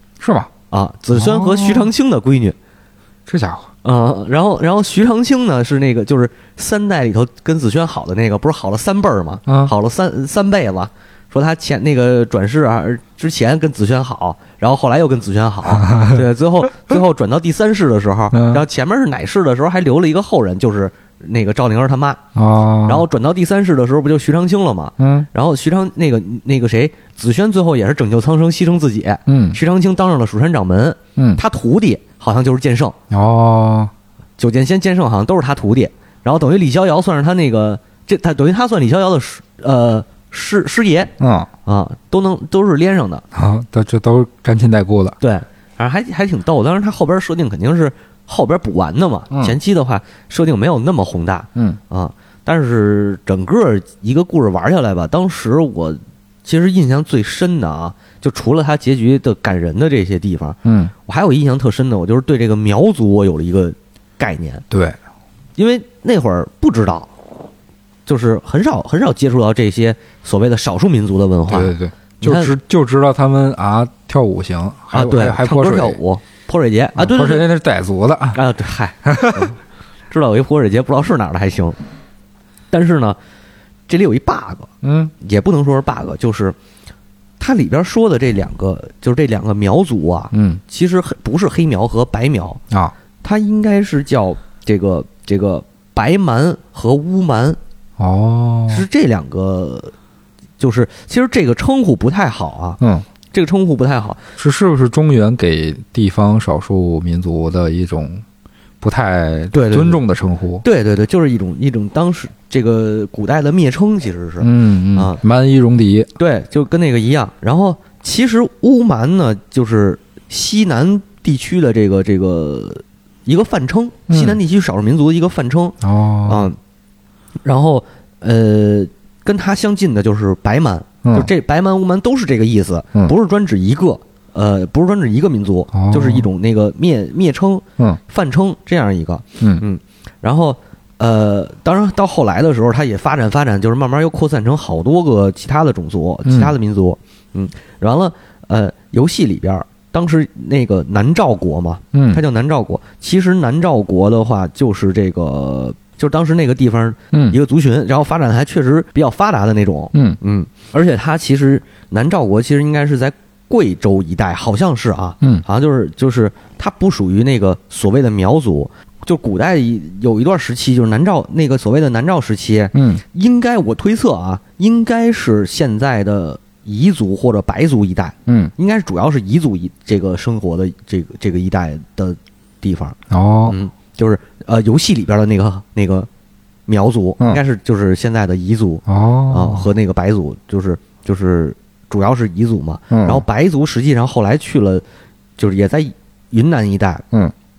是吗？啊，紫萱和徐长卿的闺女，这家伙，嗯，然后然后徐长卿呢是那个就是三代里头跟紫萱好的那个，不是好了三辈儿吗？嗯好了三三辈子。说他前那个转世啊之前跟紫萱好，然后后来又跟紫萱好，对，最后最后转到第三世的时候，嗯然后前面是哪世的时候还留了一个后人，就是那个赵灵儿他妈，啊，然后转到第三世的时候不就徐长卿了吗？嗯然后徐长那个那个谁紫萱最后也是拯救苍生牺牲自己，嗯徐长卿当上了蜀山掌门，嗯他徒弟好像就是剑圣，哦九剑仙、剑圣好像都是他徒弟，然后等于李逍遥算是他那个这他等于他算李逍遥的师呃师师爷嗯啊，都能都是连上的，啊，这这都沾亲带故的，对，反正还还挺逗。当然他后边设定肯定是后边补完的嘛，嗯前期的话设定没有那么宏大嗯啊，但是整个一个故事玩下来吧，当时我其实印象最深的啊，就除了他结局的感人的这些地方，嗯，我还有印象特深的，我就是对这个苗族我有了一个概念。对，因为那会儿不知道，就是很少很少接触到这些所谓的少数民族的文化啊对对对，你就看知就知道他们啊跳舞行，还啊，对，还还唱泼歌水嗯跳舞、泼水节啊，对泼对水对，那是傣族的啊，啊，对，嗨， 嗯知道有一泼水节，不知道是哪儿的还行，但是呢，这里有一 bug，嗯也不能说是 bug，就是它里边说的这两个，就是这两个苗族啊，嗯其实很不是黑苗和白苗，啊它应该是叫这个这个白蛮和乌蛮。哦，是这两个，就是其实这个称呼不太好啊，嗯。这个称呼不太好。是是不是中原给地方少数民族的一种不太对对对尊重的称呼？对对对，就是一种一种当时这个古代的蔑称，其实是、嗯嗯啊，蛮夷戎狄，对，就跟那个一样。然后其实乌蛮呢，就是西南地区的这个这个一个泛称，嗯西南地区少数民族的一个泛称哦，啊。然后呃，跟它相近的就是白蛮，嗯就这白蛮乌蛮都是这个意思嗯，不是专指一个，呃，不是专指一个民族哦，就是一种那个蔑蔑称、嗯泛称这样一个。嗯然后呃，当然到后来的时候，它也发展发展，就是慢慢又扩散成好多个其他的种族、嗯其他的民族。嗯，完了，呃，游戏里边儿当时那个南诏国嘛，嗯，它叫南诏国。其实南诏国的话，就是这个，就是当时那个地方嗯一个族群，然后发展得还确实比较发达的那种。嗯嗯，而且它其实南诏国其实应该是在贵州一带，好像是啊，嗯好像就是就是它不属于那个所谓的苗族，就古代一有一段时期，就是南诏那个所谓的南诏时期，嗯应该我推测啊，应该是现在的彝族或者白族一带，嗯应该是主要是彝族一这个生活的这个这个一带的地方，哦嗯，就是呃游戏里边的那个那个苗族，嗯应该是就是现在的彝族，啊，哦，和那个白族就是就是主要是彝族嘛，嗯然后白族实际上后来去了，就是也在云南一带，嗯